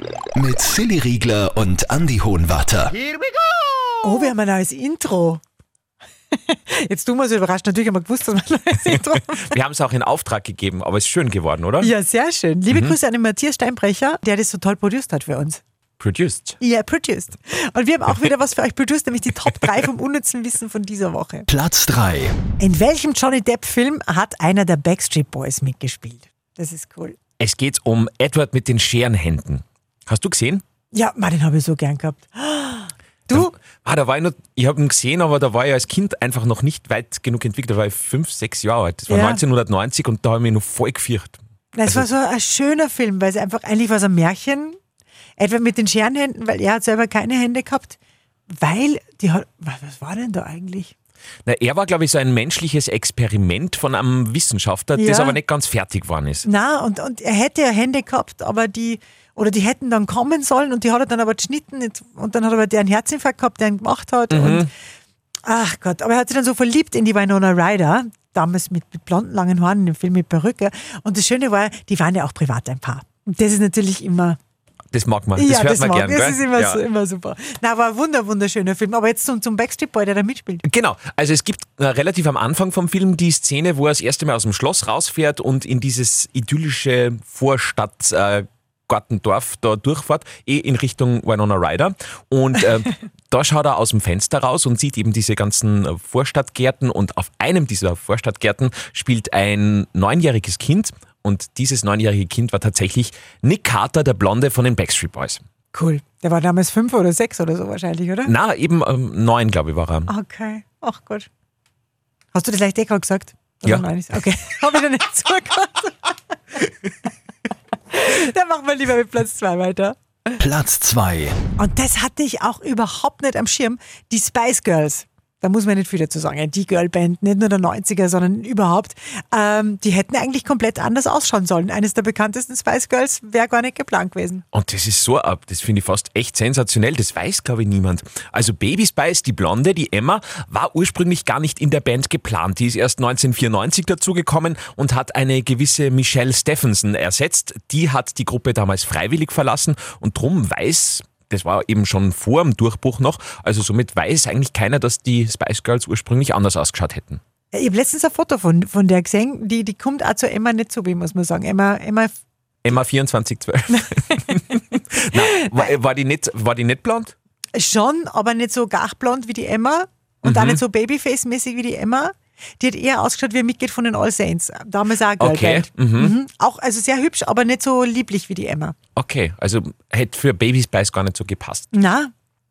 Mit Silly Riegler und Andy Hohenwarter. Oh, wir haben ein neues Intro. Jetzt tun wir uns überrascht. Natürlich haben wir gewusst, dass wir ein neues Intro haben. Wir haben es auch in Auftrag gegeben, aber es ist schön geworden, oder? Ja, sehr schön. Liebe Grüße an den Matthias Steinbrecher, der das so toll produced hat für uns. Produced. Ja, produced. Und wir haben auch wieder was für euch produced, nämlich die Top 3 vom unnützen Wissen von dieser Woche. Platz 3. In welchem Johnny Depp-Film hat einer der Backstreet Boys mitgespielt? Das ist cool. Es geht um Edward mit den Scherenhänden. Hast du gesehen? Ja, Mann, den habe ich so gern gehabt. Du? Ah, da war ich noch, ich habe ihn gesehen, aber da war ich als Kind einfach noch nicht weit genug entwickelt. Da war ich fünf, sechs Jahre alt. Das war Ja. 1990 und da habe ich mich noch voll gefürchtet. Das war so ein schöner Film, weil es einfach eigentlich war so ein Märchen. Etwa mit den Scherenhänden, weil er hat selber keine Hände gehabt. Weil die hat. Was was war denn da eigentlich? Na, er war, glaube ich, so ein menschliches Experiment von einem Wissenschaftler, das Ja. aber nicht ganz fertig geworden ist. Na, und, und er hätte ja Hände gehabt, aber die, oder die hätten dann kommen sollen und die hat er dann aber geschnitten jetzt- und dann hat aber der einen Herzinfarkt gehabt, der ihn gemacht hat. Und, ach Gott, aber er hat sich dann so verliebt in die Winona Ryder, damals mit, mit blonden langen Haaren in dem Film mit Perücke. Und das Schöne war, die waren ja auch privat ein Paar. Und das ist natürlich immer. Das mag man, das hört man mag- gern. Das gell? ist immer, ja. so, immer super. Na, war ein wunder, wunderschöner Film. Aber jetzt zum, zum Backstreet Boy, der da mitspielt. Genau, also es gibt äh, relativ am Anfang vom Film die Szene, wo er das erste Mal aus dem Schloss rausfährt und in dieses idyllische Vorstadt äh, Gartendorf da durchfährt, eh in Richtung Winona Ryder. Und äh, da schaut er aus dem Fenster raus und sieht eben diese ganzen äh, Vorstadtgärten und auf einem dieser Vorstadtgärten spielt ein neunjähriges Kind und dieses neunjährige Kind war tatsächlich Nick Carter, der Blonde von den Backstreet Boys. Cool. Der war damals fünf oder sechs oder so wahrscheinlich, oder? Na, eben ähm, neun, glaube ich, war er. Okay. Ach Gott. Hast du das leicht eh gerade gesagt? Oder Ja. nein? Okay. Habe ich dir nicht zugehört. Dann machen wir lieber mit Platz zwei weiter. Platz 2. Und das hatte ich auch überhaupt nicht am Schirm. Die Spice Girls. Da muss man nicht viel dazu sagen. Die Girlband, nicht nur der 90er, sondern überhaupt. Ähm, die hätten eigentlich komplett anders ausschauen sollen. Eines der bekanntesten Spice Girls wäre gar nicht geplant gewesen. Und das ist so ab, das finde ich fast echt sensationell, das weiß glaube ich niemand. Also Baby Spice, die Blonde, die Emma, war ursprünglich gar nicht in der Band geplant. Die ist erst 1994 dazugekommen und hat eine gewisse Michelle Stephenson ersetzt. Die hat die Gruppe damals freiwillig verlassen und drum weiß, das war eben schon vor dem Durchbruch noch, also somit weiß eigentlich keiner, dass die Spice Girls ursprünglich anders ausgeschaut hätten. Ich habe letztens ein Foto von, von der gesehen. Die, die kommt auch zu Emma nicht so, wie muss man sagen. Emma, Emma Emma 2412. Nein, war, war, die nicht, war die nicht blond? Schon, aber nicht so gachblond wie die Emma und auch nicht so Babyface-mäßig wie die Emma. Die hat eher ausgeschaut wie ein Mitglied von den All Saints. Damals auch Okay, Girlband. Mhm. Auch also sehr hübsch, aber nicht so lieblich wie die Emma. Okay, also hätte für Baby Spice gar nicht so gepasst. Na,